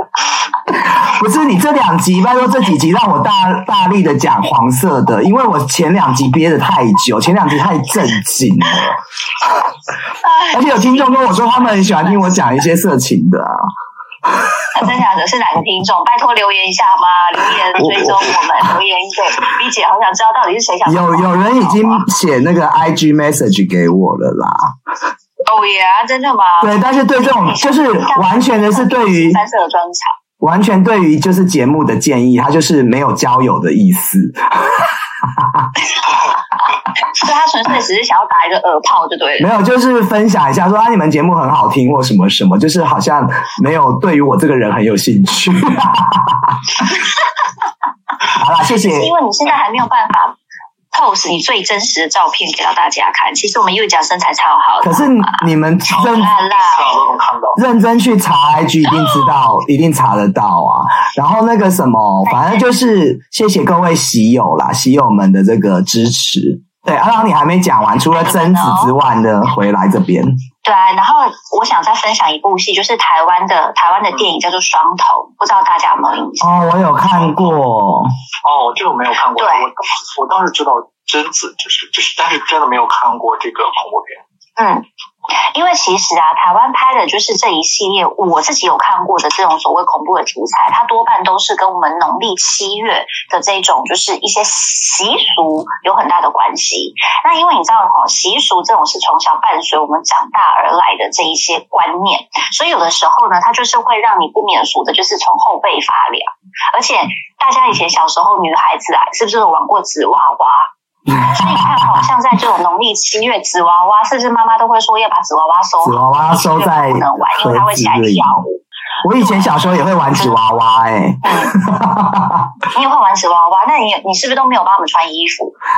不是你这两集，拜托这几集让我大大力的讲黄色的，因为我前两集憋得太久，前两集太正经了，而且有听众跟我说他们很喜欢听我讲一些色情的啊。哎，真假的是哪个听众？拜托留言一下好吗？留言追踪我们，留言给 B 姐，好想知道到底是谁想有有人已经写那个 IG message 给我了啦，哦耶，真的吗？对，但是对这嗯种 就是完全的是对于三色的专场。完全对于就是节目的建议，他就是没有交友的意思。所以他纯粹只是想要打一个耳炮就对没了。有，就是分享一下说啊，你们节目很好听或什么什么，就是好像没有对于我这个人很有兴趣。 好啦，谢谢。是因为你现在还没有办法 pose 你最真实的照片给到大家看。其实我们又讲身材超好的，可是你们认啦我啦，都能看到。认真去查 IG，一定知道，一定查得到啊。然后那个什么，反正就是谢谢各位喜友啦，喜友们的这个支持。对，阿、啊、郎，你还没讲完，除了贞子之外呢，回来这边。对对啊，然后我想再分享一部戏，就是台湾的台湾的电影叫做《双头》，不知道大家有没有印象？哦，我有看过，哦，这个没有看过，对我我当时知道贞子，就是就是，但是真的没有看过这个恐怖片。嗯，因为其实啊，台湾拍的就是这一系列我自己有看过的这种所谓恐怖的题材，它多半都是跟我们农历七月的这种就是一些习俗有很大的关系。那因为你知道哈、哦，习俗这种是从小伴随我们长大而来的这一些观念，所以有的时候呢，它就是会让你不免俗的，就是从后背发凉。而且大家以前小时候女孩子啊，是不是有玩过纸娃娃？嗯所以你看，好像在这种农历七月，纸娃娃是不是妈妈都会说要把纸娃娃收纸好？娃娃收在不能玩，因为它盒会子起来里。跳舞。我以前小时候也会玩纸娃娃、哎，你也会玩纸娃娃，那你你是不是都没有帮我们穿衣服，